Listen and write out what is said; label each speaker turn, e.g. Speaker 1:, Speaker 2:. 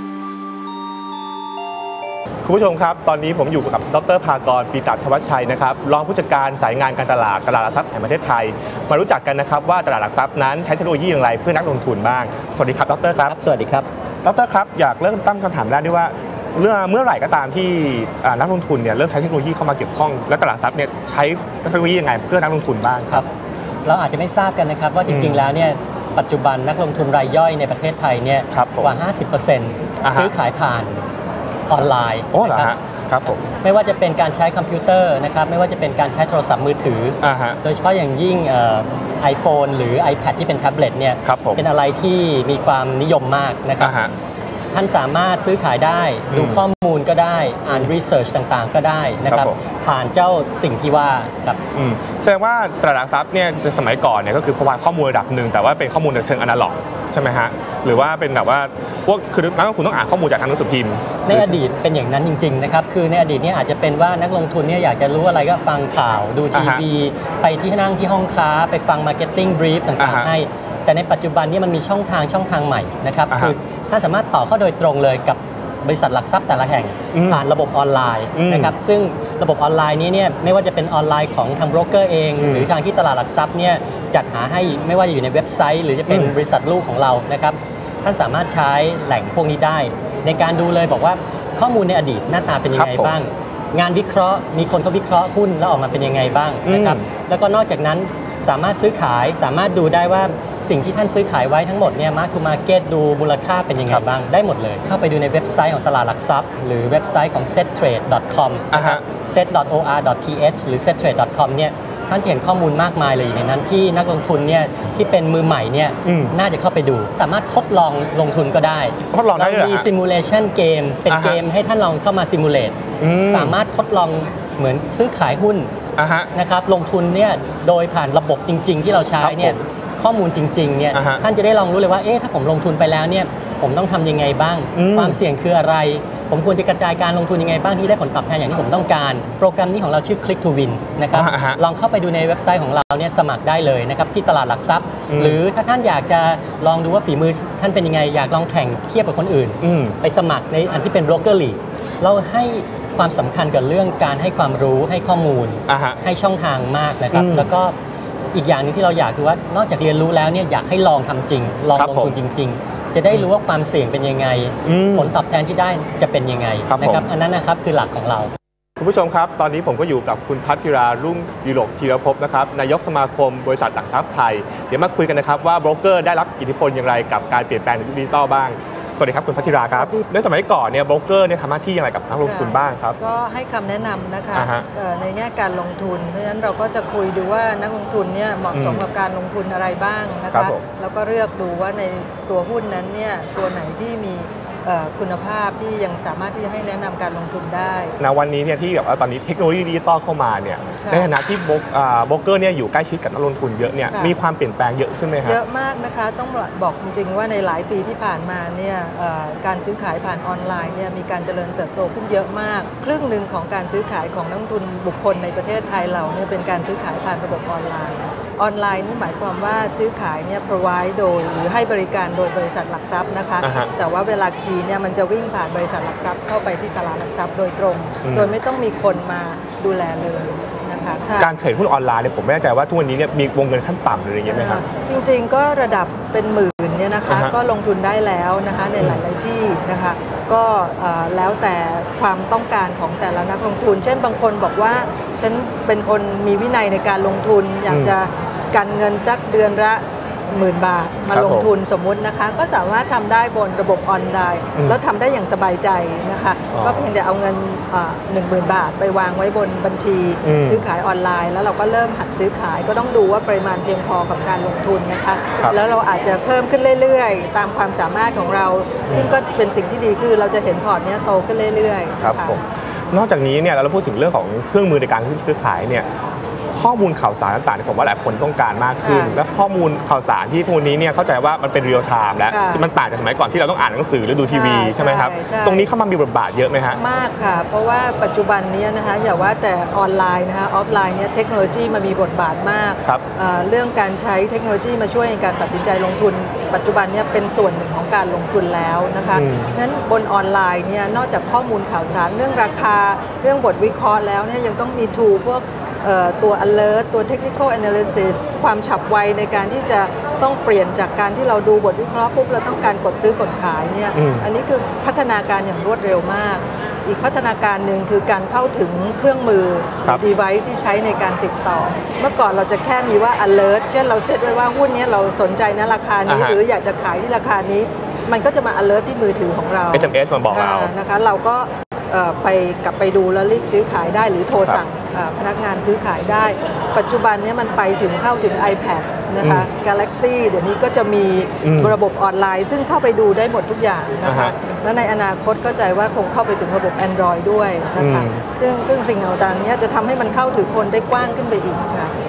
Speaker 1: ณผู้ชมครับ ตอนนี้ผมอยู่กับดรภากรปีตัดธวัชชัยนะครับรองผู้จัดการสายงานการตลาดตลาดหลักทรัพย์แห่งประเทศไทย มารู้จักกันนะครับว่าตลาดหลักทรัพย์นั้นใช้เทคโนโลยีอย่างไรเพื่อนักลงทุนบ้าง สวัสดีครับดรครับ
Speaker 2: สวัสดีครับ
Speaker 1: ดรครับ อยากเริ่มตั้งคำถามแรกด้วยว่าเมื่อเมื่อไหร่ก็ตามที่อ่านักลงทุนเนี่ยเริ่มใช้เทคโนโลยีเข้ามาเกี่ยวข้อง และตลาดหลักทรัพย์เนี่ยใช้เทคโนโลยียังไงเพื่อนักลงทุนบ้าง
Speaker 2: ครับ เราอาจจะไม่ทราบกันนะครับ ว่าจริง ๆ แล้วเนี่ยปัจจุบันนักลงทุนรายย่อยในประเทศไทยเนี่ย
Speaker 1: ครับผม
Speaker 2: กว่า
Speaker 1: อ่า
Speaker 2: 50%
Speaker 1: ฮะ
Speaker 2: ซื้อขายผ่านออนไลน์
Speaker 1: โอ้เหรอ
Speaker 2: นะค
Speaker 1: ฮะ
Speaker 2: บ
Speaker 1: ครับผม
Speaker 2: ไม่ว่าจะเป็นการใช้คอมพิวเตอร์นะครับไม่ว่าจะเป็นการใช้โทรศัพท์มือถืออ
Speaker 1: อ่าฮะ
Speaker 2: โดยเฉพาะอย่างยิ่งไอโฟนหรือ iPad ที่เป็นแท็บเล็ตเนี่ย
Speaker 1: ครับผม
Speaker 2: เป็นอะไรที่มีความนิยมมากนะครับ
Speaker 1: อ่าฮะ
Speaker 2: ท่านสามารถซื้อขายได้ ดู
Speaker 1: อืม
Speaker 2: ข้อมูลก็ได้อ่านรีเสิร์ชต่างๆ ก็ได้นะค
Speaker 1: ครั
Speaker 2: รับบ
Speaker 1: ผม
Speaker 2: ผ่านเจ้าสิ่งที่ว่าครับ
Speaker 1: อืมแสดงว่าตลาดหลักทรัพย์เนี่ยสมัยก่อนเนี่ยก็คือพรอข้อมูลระดับหนึ่งแต่ว่าเป็นข้อมูลในเชิงอนาล็อกใช่ไหมฮะหรือว่าเป็นแบบว่าพวกคือนักลงทุนต้องอ่านข้อมูลจากทางหนังสือพิมพ์
Speaker 2: ในอดีตเป็นอย่างนั้นจริงๆนะครับ คือในอดีตเนี่ยอาจจะเป็นว่านักลงทุนเนี่ยอยากจะรู้อะไรก็ฟังข่าวดูที
Speaker 1: อ่าฮะ
Speaker 2: วี ไปที่นั่งที่ห้องค้า ไปฟังมาร์เก็ตติ้งบรีฟ
Speaker 1: อ่า
Speaker 2: ต่าง
Speaker 1: ฮะ
Speaker 2: ๆให้ แต่ในปัจจุบันเนี่ยมันมีช่องทางช่องทางใหม่นะครับ
Speaker 1: อ่าฮะ
Speaker 2: คือถ้านสามารถต่อเข้าโดยตรงเลยกับบริษัทหลักทรัพย์แต่ละแห่ง
Speaker 1: อืม
Speaker 2: ผ่านระบบออนไลน์
Speaker 1: อืม
Speaker 2: นะครับซึ่งระบบออนไลน์นี้เนี่ยไม่ว่าจะเป็นออนไลน์ของทางโบรกเกอร์เอง
Speaker 1: อืม
Speaker 2: หรือทางที่ตลาดหลักทรัพย์เนี่ยจัดหาให้ไม่ว่าจะอยู่ในเว็บไซต์ หรือจะเป็น
Speaker 1: อืม
Speaker 2: บริษัทลูกของเรานะครับท่านสามารถใช้แหล่งพวกนี้ได้ ในการดูเลยบอกว่าข้อมูลในอดีตหน้าตาเป็นยังไง
Speaker 1: ครับผม
Speaker 2: บ้าง งานวิเคราะห์ มีคนเขาวิเคราะห์หุ้นแล้วออกมาเป็นยังไงบ้างนะครับ
Speaker 1: อืม
Speaker 2: แล้วก็นอกจากนั้นสามารถซื้อขายสามารถดูได้ว่า สิ่งที่ท่านซื้อขายไว้ทั้งหมดเนี่ยมาร์ to มาร์เก็ตดูมูลค่าเป็นยังไงบ้าง ได้หมดเลย เข้าไปดูในเว็บไซต์ของตลาดหลักทรัพย์ หรือเว็บไซต์ของ settrade.com
Speaker 1: อ่าฮะ
Speaker 2: set.or.th หรือ settrade.com เนี่ยท่านจะเห็นข้อมูลมากมายเลยอยู่ในนั้นที่นักลงทุนเนี่ยที่เป็นมือใหม่เนี่ย
Speaker 1: อืม
Speaker 2: น่าจะเข้าไปดู สามารถทดลองลงทุนก็ได้
Speaker 1: ทดลองได้ด้วยเหรอ
Speaker 2: มี
Speaker 1: ฮะ
Speaker 2: ซิมูเลชันเกมเป็น
Speaker 1: อ่าฮะ
Speaker 2: เกมให้ท่านลองเข้ามาซิมูเลต
Speaker 1: อืม
Speaker 2: สามารถทดลองเหมือนซื้อขายหุ้น
Speaker 1: อ่าฮะ
Speaker 2: นะครับลงทุนเนี่ยโดยผ่านระบบจริง ๆ ที่เราใช้
Speaker 1: ครับ
Speaker 2: เนี่ย
Speaker 1: ผม
Speaker 2: ข้อมูลจริงๆเนี่ย
Speaker 1: อ่าฮะ
Speaker 2: ท่านจะได้ลองรู้เลยว่าเอ๊ะถ้าผมลงทุนไปแล้วเนี่ยผมต้องทำยังไงบ้าง
Speaker 1: อืม
Speaker 2: ความเสี่ยงคืออะไร ผมควรจะกระจายการลงทุนยังไงบ้างที่ได้ผลตอบแทนอย่างที่ผมต้องการ โปรแกรมนี้ของเราชื่อ Click to Win นะครับ
Speaker 1: อ่าฮะ
Speaker 2: ลองเข้าไปดูในเว็บไซต์ของเราเนี่ยสมัครได้เลยนะครับที่ตลาดหลักทรัพย์
Speaker 1: อืม
Speaker 2: หรือถ้าท่านอยากจะลองดูว่าฝีมือท่านเป็นยังไงอยากลองแข่งเทียบกับคนอื่น
Speaker 1: อืม
Speaker 2: ไปสมัครในอันที่เป็น broker league เราให้ความสำคัญกับเรื่องการให้ความรู้ให้ข้อมูล
Speaker 1: อ่าฮะ
Speaker 2: ให้ช่องทางมากนะครับ
Speaker 1: อืม
Speaker 2: แล้วก็ อีกอย่างหนึงที่เราอยากคือว่านอกจากเรียนรู้แล้วเนี่ยอยากให้ลองทำจริง ลอง
Speaker 1: ครับ
Speaker 2: ลงทุนจริง ๆ จะได้รู้ว่าความเสี่ยงเป็นยังไง
Speaker 1: อืม
Speaker 2: ผลตอบแทนที่ได้จะเป็นยังไง
Speaker 1: ครับ
Speaker 2: นะครับ
Speaker 1: ผม
Speaker 2: อันนั้นนะครับคือหลักของเรา
Speaker 1: คุณผู้ชมครับ ตอนนี้ผมก็อยู่กับคุณพัทธิรารุ่งยุโรปธีรภพนะครับ นายกสมาคมบริษัทหลักทรัพย์ไทย เดี๋ยวมาคุยกันนะครับว่าโบรกเกอร์ได้รับอิทธิพลอย่างไรกับการเปลี่ยนแปลงในยุคดิจิตอลบ้าง สวัสดีครับคุณพัทธิราครับ
Speaker 3: สวัสดี
Speaker 1: ในสมัยก่อนเนี่ยโบรกเกอร์เนี่ยทำหน้าที่อย่างไรกับนักลงทุนบ้างครับ
Speaker 3: ก็ให้คำแนะนำนะคะ
Speaker 1: อ่าฮะ
Speaker 3: เอ่อในแง่การลงทุน เพราะฉะนั้นเราก็จะคุยดูว่านักลงทุนเนี่ยเหมาะสม
Speaker 1: อืม
Speaker 3: กับการลงทุนอะไรบ้างนะ
Speaker 1: ครั
Speaker 3: คะ
Speaker 1: บผม
Speaker 3: แล้วก็เลือกดูว่าในตัวหุ้นนั้นเนี่ยตัวไหนที่มีเอ่อ คุณภาพที่ยังสามารถที่จะให้แนะนำการลงทุนได้
Speaker 1: ณวันนี้เนี่ยที่แบบว่าตอนนี้เทคโนโลยีดิจิตอลเข้ามาเนี่ย
Speaker 3: ค่ะ
Speaker 1: ในฐานะที่โบรกอ่าโบรกเกอร์เนี่ยอยู่ใกล้ชิดกับนักลงทุนเยอะเนี่ย
Speaker 3: ค่ะ
Speaker 1: มีความเปลี่ยนแปลงเยอะขึ้นไหมครั
Speaker 3: เย
Speaker 1: บ
Speaker 3: อะมากนะคะต้องบอกจริง ๆ ว่าในหลายปีที่ผ่านมาเนี่ยเอ่อการซื้อขายผ่านออนไลน์เนี่ยมีการเจริญเติบโตขึ้นเยอะมาก ครึ่งหนึ่งของการซื้อขายของนักลงทุนบุคคลในประเทศไทยเราเนี่ยเป็นการซื้อขายผ่านระบบออนไลน์ ออนไลน์นี่หมายความว่าซื้อขายเนี่ย provide โดย หรือให้บริการโดยบริษัทหลักทรัพย์นะคะ
Speaker 1: อ่าฮะ
Speaker 3: แต่ว่าเวลาคีย์เนี่ยมันจะวิ่งผ่านบริษัทหลักทรัพย์เข้าไปที่ตลาดหลักทรัพย์โดยตรง
Speaker 1: อืม
Speaker 3: โดยไม่ต้องมีคนมาดูแลเลยนะคะค่ะ
Speaker 1: การเทรดหุ้นออนไลน์เนี่ยผมไม่แน่ใจว่าทุกวันนี้เนี่ยมีวงเงินขั้นต่ำหรืออะไรอย่างเงี้ยไหมครับ
Speaker 3: จริงๆก็ระดับเป็นหมื่นเนี่ยนะคะ
Speaker 1: อ่าฮะ
Speaker 3: ก็ลงทุนได้แล้วนะคะในหลายๆที่นะคะก็เอ่อแล้วแต่ความต้องการของแต่ละนักลงทุน เช่นบางคนบอกว่า ฉันเป็นคนมีวินัยในการลงทุน อยากจะกันเงินสักเดือนละหมื่นบาทมา
Speaker 1: ครับ
Speaker 3: ลงทุนสมมุตินะคะ ก็สามารถทำได้บนระบบออนไลน์
Speaker 1: อืม
Speaker 3: แล้วทำได้อย่างสบายใจนะคะ
Speaker 1: อ๋อ
Speaker 3: ก็เพียงแต่เอาเงินหนึ่งหมื่นบาท ไปวางไว้บนบัญชี
Speaker 1: อืม
Speaker 3: ซื้อขายออนไลน์ แล้วเราก็เริ่มหัดซื้อขายก็ต้องดูว่าปริมาณเพียงพอกับการลงทุนนะคะ
Speaker 1: ครับ
Speaker 3: แล้วเราอาจจะเพิ่มขึ้นเรื่อยๆ ตามความสามารถของเรา ซึ่งก็เป็นสิ่งที่ดีคือเราจะเห็นพอร์ตเนี้ยโตขึ้นเรื่อยๆ
Speaker 1: ครับะผม นอกจากนี้เนี่ยเราพูดถึงเรื่องของเครื่องมือในการซื้อขายเนี่ย ขข้อมูลข่าวสารต่างๆเนี่ยผมว่าหลายคนต้องการมากขึ้น
Speaker 3: ค่ะ
Speaker 1: และข้อมูลข่าวสารที่ทุกวันนี้เนี่ยเข้าใจว่ามันเป็นเรียลไทม์แล้ว
Speaker 3: ค่ะ
Speaker 1: คือมันต่างจากสมัยก่อนที่เราต้องอ่านหนังสือหรือดูทีวี
Speaker 3: ใช่
Speaker 1: ใช่ไหมครับ
Speaker 3: ใช่ใช่
Speaker 1: ตรงนี้เข้ามามีบทบาทเยอะไหมฮะ
Speaker 3: มากค่ะ เพราะว่าปัจจุบันเนี้นะคะอย่าว่าแต่ออนไลน์นะคะออฟไลน์เนี่ยเทคโนโลยีมันมีบทบาทมาก
Speaker 1: ครับ
Speaker 3: เอ่อเรื่องการใช้เทคโนโลยีมาช่วยในการตัดสินใจลงทุน ปัจจุบันเนี่ยเป็นส่วนหนึ่งของการลงทุนแล้วนะคะ
Speaker 1: อืม
Speaker 3: นั้นบนออนไลน์เนี่ยนอกจากข้อมูลข่าวสารเรื่องราคา เรื่องบทวิเคราะห์แล้วเนี่ยยังต้องมี tool พวกเอ่อ ตัว alert ตัว technical analysis ความฉับไวในการที่จะต้องเปลี่ยนจากการที่เราดูบทวิเคราะห์ปุ๊บเราต้องการกดซื้อกดขายเนี่ย
Speaker 1: อืม
Speaker 3: อันนี้คือพัฒนาการอย่างรวดเร็วมาก อีกพัฒนาการหนึ่งคือการเข้าถึงเครื่องมือ
Speaker 1: ครับ
Speaker 3: device ที่ใช้ในการติดต่อ เมื่อก่อนเราจะแค่มีว่า alert เช่นเราเซตไว้ว่าหุ้นเนี้ยเราสนใจนะราคานี้
Speaker 1: อ่าฮะ
Speaker 3: หรืออยากจะขายที่ราคานี้ มันก็จะมา alert ที่มือถือของเรา
Speaker 1: SMS มาบอกเรา
Speaker 3: นะคะเราก็เอ่อไปกลับไปดูแล้วรีบซื้อขายได้หรือโทร
Speaker 1: ครับ
Speaker 3: สั่งเอ่อ พนักงานซื้อขายได้ ปัจจุบันเนี้มันไปถึงเข้าถึง iPad นะคะ Galaxy เดี๋ยวนี้ก็จะมี
Speaker 1: อืม
Speaker 3: ระบบออนไลน์ ซึ่งเข้าไปดูได้หมดทุกอย่างนะ
Speaker 1: อ่า
Speaker 3: คะ
Speaker 1: ฮะ
Speaker 3: แล้วในอนาคตก็ใจว่าคงเข้าไปถึงระบบ Android ด้วยนะคะ
Speaker 1: อืม
Speaker 3: ซึ่งซึ่งสิ่งเหล่านี้จะทำให้มันเข้าถึงคนได้กว้างขึ้นไปอีกค่ะ